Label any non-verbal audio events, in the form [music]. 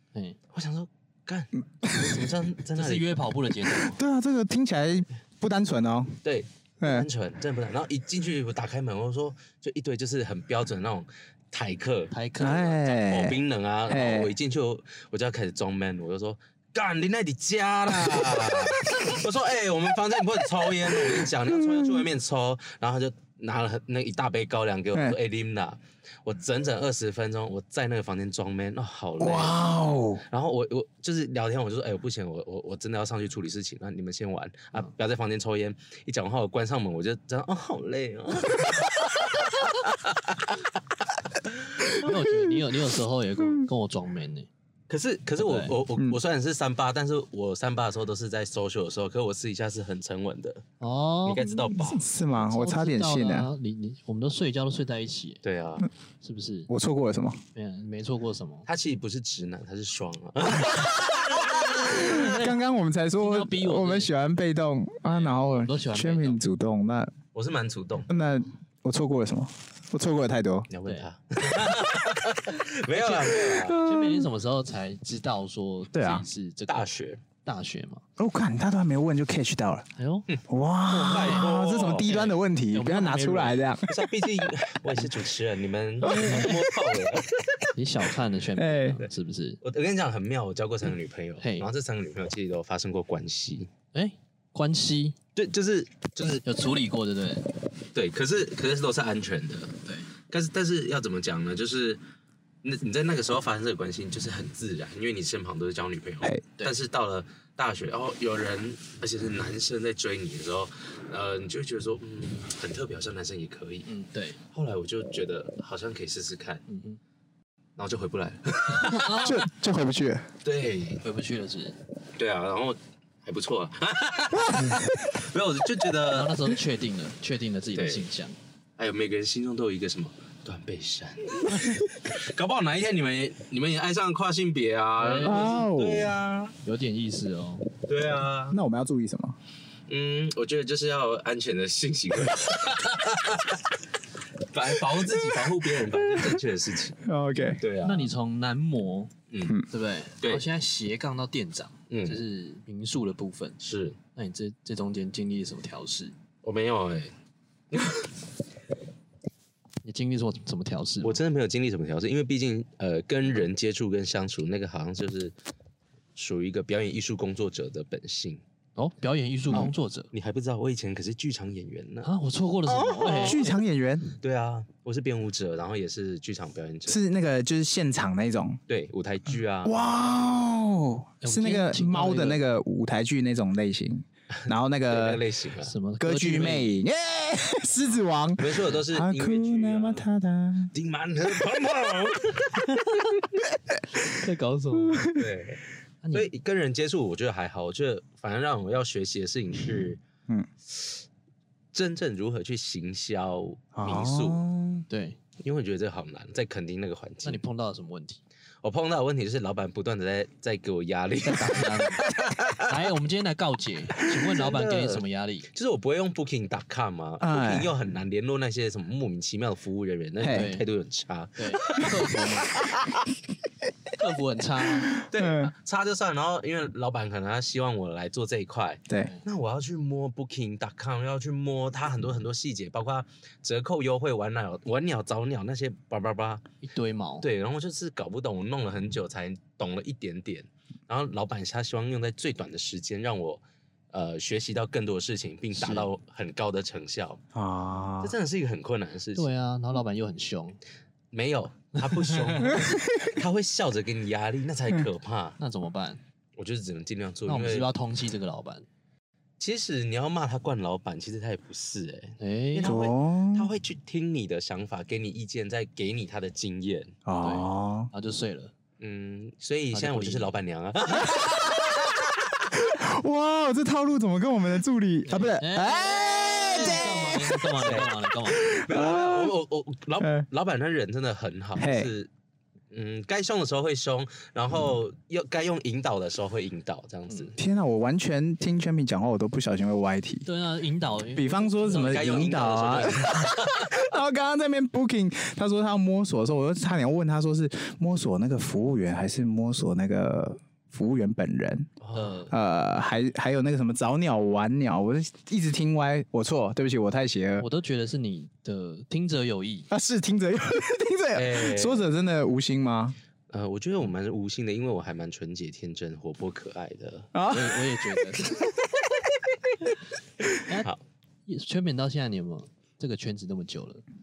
哎，”我想说，干，怎么 [laughs] 在在嗯这那是里？约跑步的节奏吗。对啊，这个听起来不单纯哦。对，嗯单，纯真的不然。然后一进去，我打开门，我说就一堆就是很标准的那种台客，台客哎哦，冰冷啊。然哎后我一进去，我我就要开始装 man，我就说。干，你那里家 [laughs] 啦！我说，哎、我们房间不能抽烟的，我跟你讲，你要抽烟去外面抽。然后他就拿了很那一大杯高粱给我，哎说，哎、琳娜，我整整二十分钟我在那个房间装 man，哦，好累。哇哦，然后我我就是聊天，我就说，哎、我不行，我我我真的要上去处理事情，那你们先玩啊，嗯不要在房间抽烟。一讲完话，我关上门，我就这样，哦，好累哦。因为我觉得你有你有时候也跟我跟我装 man 呢、可是可是我对我我嗯我虽然是三八，但是我三八的时候都是在 social 的时候，可是我私底下是很沉稳的，哦，你应该知道吧？ [laughs] 是吗？我差点信呢。呢。你你我们都睡觉都睡在一起，对啊，是不是？我错过了什么？没有没错过什么。他其实不是直男，他是双啊。 [laughs] [laughs] 刚刚我们才你说要逼我嗯我们喜欢被动啊，然后我都喜欢被全民动主动，那我是蛮主动，那我错过了什么？我错过了太多。你要问啊他。 [laughs] 没有啦，没 [laughs] 有啦就美你什么时候才知道说啊对啊自己是这个大学大学嘛？我看他都还没问就 catch 到了，哎 [laughs] 呦，拜 [laughs] 哇，托这什么低端的问题，哎不要拿出来 [laughs] 这样。不是啊，毕竟我也是主持人，你们摸透了。你小看了全民哎啊、是不是？我我跟你讲很妙，我交过三个女朋友，嘿然后这三个女朋友其实都发生过关系。哎、关系对，就是就是有处理过，对不对？对，可是可是都是安全的，对。但是但是要怎么讲呢？就是那你在那个时候发生这个关系，你就是很自然，因为你身旁都是交女朋友。哎对但是到了大学，然后有人，而且是男生在追你的时候，呃，你就会觉得说，嗯，很特别，好像男生也可以。嗯，对，后来我就觉得好像可以试试看，嗯哼，然后就回不来了。 [laughs] 就就回 [laughs] 不去了。对，回不去了是不是。对啊，然后还不错啊。 [laughs] 没有，我就觉然后得，那时候就确定了，确定了自己的对性向。哎呦，每个人心中都有一个什么断背山， [laughs] 搞不好哪一天你们也你们也爱上跨性别啊。哎哇哦对啊，有点意思哦。对啊。那我们要注意什么？嗯，我觉得就是要有安全的性行 [laughs] 为，保保护自己，保护别人，反正正确的事情。 OK，对啊那你从男模，嗯对不对？对然后现在斜杠到店长，嗯这是民宿的部分。是那你这这中间经历什么调试？我没有哎、你经历什么什么调试？我真的没有经历什么调试，因为毕竟呃跟人接触跟相处，那个好像就是属于一个表演艺术工作者的本性。哦，表演艺术工作者你还不知道，我以前可是剧场演员呢。啊，我错过了什么？哦哎剧场演员对啊，我是编舞者，然后也是剧场表演者，是那个就是现场那种，对舞台剧啊。哇哦，哎我是那个今天听到猫的那那个舞台剧那种类型，然后那对那个个类型啊，什么歌剧魅？影，耶， [laughs] 狮子王，没错，都是音乐剧啊。顶满河跑 [laughs] 跑。在搞什 [laughs] 么？对。啊你所以跟人接触，我觉得还好。我觉得反正让我要学习的事情是，嗯嗯，真正如何去行销民宿，哦对，因为我觉得这个好难，在垦丁那个环那你境。碰到了什么问题？我碰到的问题就是，老板不断的在在给我压力，在打压你。 [laughs] 来，我们今天来告解，请问老板给你什么压力？就是我不会用 Booking.com 啊哎，Booking 又很难联络那些什么莫名其妙的服务人员，那嘿态度很差。对， [laughs] 客服吗？客服很差，对嗯，差就算，然后因为老板可能他希望我来做这一块，对，那我要去摸 Booking.com，要去摸它很多很多细节，包括折扣优惠、晚鸟、晚鸟早鸟那些叭叭叭。一堆毛。对，然后就是搞不懂，我弄了很久才懂了一点点。然后老板他希望用在最短的时间让我呃学习到更多的事情，并达是到很高的成效。啊这，真的嗯是一个很困难的事情。对啊，然后老板又很凶，没有他 [laughs] 不凶，他会笑着给你压力，那才可怕。那怎么办？我就是只能尽量做，嗯那我因们是不是为要通缉这个老板？其实你要骂他惯老板，其实他也不是哎、哎因为，他会哦他会去听你的想法，给你意见，再给你他的经验。哦然，后就睡了。嗯，所以那就现在我不就一是样老板娘啊，哇，哦这套路怎么跟我们的助理啊，不是，嗯哎，对，你干嘛？你干嘛？你干嘛？你没有啦 [laughs] 我我我老哎老板那人真的很好，嘿是嗯，该凶的时候会凶，然嗯后要该用引导的时候会引导，这样子。天哪，我完全听圈米讲话，我都不小心会歪题。 [laughs] 对啊，引导。比方说什么该用引导啊的，时候会然后刚刚在那边 booking，他说他要摸索的时候，我就差点问他说是摸索那个服务员还是摸索那个服务员本人？呃，呃，还还有那个什么早鸟晚鸟，我就一直听歪，我错，对不起，我太邪恶我都觉得是你的听者有意。啊！是听者有 [laughs] 听者有，哎说者真的无心吗？呃，我觉得我蛮无心的，因为我还蛮纯洁、天真、活泼、可爱的。啊我，也我也觉得。 [laughs] 哎好，圈粉到现在，你有没有这个圈子那么久了？